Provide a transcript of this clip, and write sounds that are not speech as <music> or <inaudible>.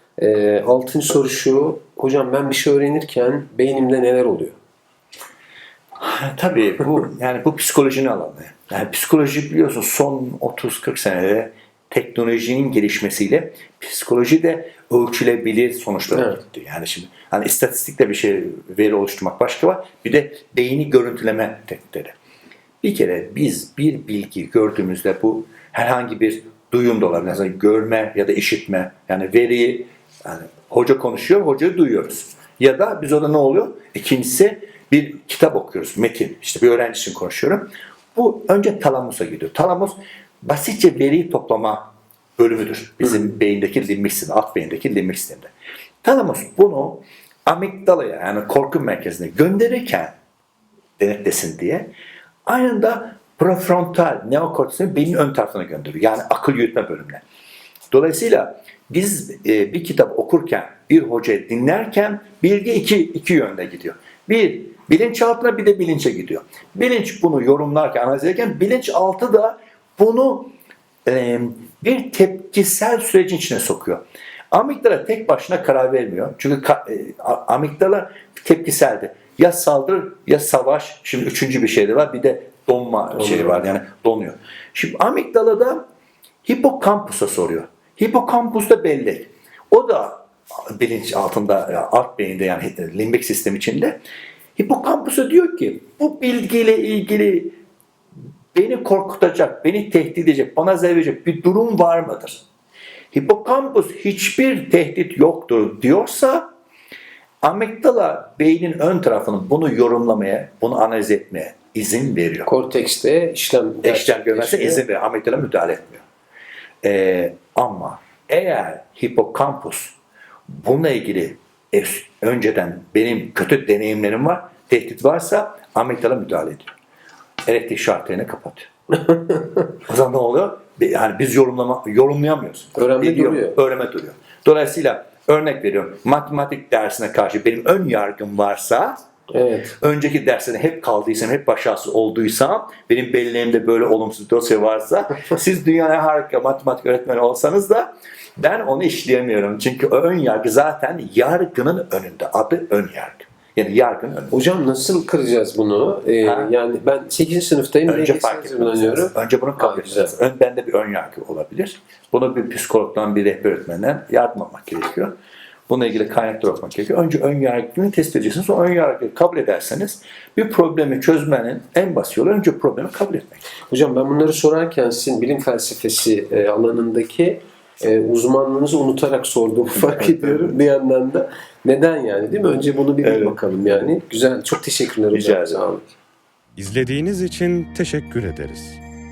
6. soru şu. Hocam ben bir şey öğrenirken beynimde neler oluyor? <laughs> Tabii bu yani bu psikolojinin alanı. Yani psikoloji biliyorsun son 30-40 senede teknolojinin gelişmesiyle psikoloji de ölçülebilir sonuçlara Evet. gitti. Yani şimdi hani istatistikle bir şey veri oluşturmak başka var. Bir de beyni görüntüleme teknikleri. Bir kere biz bir bilgi gördüğümüzde bu herhangi bir duyum da olabilir. Mesela görme ya da işitme. Yani veriyi yani hoca konuşuyor, hocayı duyuyoruz. Ya da biz orada ne oluyor? İkincisi bir kitap okuyoruz, metin. İşte bir öğrenci için konuşuyorum. Bu önce talamusa gidiyor. Talamus basitçe veriyi toplama bölümüdür. Bizim beyindeki limbik sistemi, alt beyindeki limbik sistemde. Talamus bunu amigdalaya yani korku merkezine gönderirken denetlesin diye aynı anda prefrontal neokorteksini beynin ön tarafına gönderiyor. Yani akıl yürütme bölümüne. Dolayısıyla biz e, bir kitap okurken, bir hocayı dinlerken bilgi iki, iki yönde gidiyor. Bir, bilinçaltına bir de bilinçe gidiyor. Bilinç bunu yorumlarken, analiz ederken bilinçaltı da bunu e, bir tepkisel sürecin içine sokuyor. Amigdala tek başına karar vermiyor. Çünkü ka- e, amigdala tepkiseldi. Ya saldır ya savaş. Şimdi üçüncü bir şey de var. Bir de donma şeyi var. Yani donuyor. Şimdi amigdala da hipokampusa soruyor. Hipokampus da bellek. O da bilinç altında, alt beyinde yani limbik sistem içinde. Hipokampusa diyor ki bu bilgiyle ilgili beni korkutacak, beni tehdit edecek, bana zarar verecek bir durum var mıdır? Hipokampus hiçbir tehdit yoktur diyorsa amigdala beynin ön tarafının bunu yorumlamaya, bunu analiz etmeye izin veriyor. Kortekste işlem görmezse gerçekleşiyor. izin veriyor. Amigdala müdahale etmiyor. Ee, ama eğer hipokampus bununla ilgili önceden benim kötü deneyimlerim var, tehdit varsa amigdala müdahale ediyor. Elektrik şartlarını kapatıyor. o zaman ne oluyor? Yani biz yorumlama, yorumlayamıyoruz. Öğrenme Biliyor, duruyor. Öğrenme duruyor. Dolayısıyla örnek veriyorum. Matematik dersine karşı benim ön yargım varsa Evet. önceki derslerine hep kaldıysam, hep başarısız olduysam, benim belleğimde böyle olumsuz dosya varsa, <laughs> siz dünyaya harika matematik öğretmeni olsanız da ben onu işleyemiyorum. Çünkü ön yargı zaten yargının önünde. Adı ön yargı. Yani yargının önünde. Hocam nasıl kıracağız bunu? Ee, Ha? yani ben 8. sınıftayım. Önce LGS fark hazırlanıyorum. etmeniz Önce bunu kabul Ha, güzel. etmeniz Ön, bende bir ön yargı olabilir. Bunu bir psikologdan, bir rehber öğretmenden yardım almak gerekiyor. Bununla ilgili kaynaklar okumak gerekiyor. Önce ön yargıyı tespit edeceksiniz. Sonra ön yargıyı kabul ederseniz bir problemi çözmenin en basit yolu önce problemi kabul etmek. Hocam ben bunları sorarken sizin bilim felsefesi e, alanındaki e, uzmanlığınızı unutarak sorduğumu <laughs> fark ediyorum bir yandan da. Neden yani değil mi? Önce bunu bir Evet. bakalım yani. Güzel. Çok teşekkürler Rica hocam. ederim. Sağ olun. İzlediğiniz için teşekkür ederiz.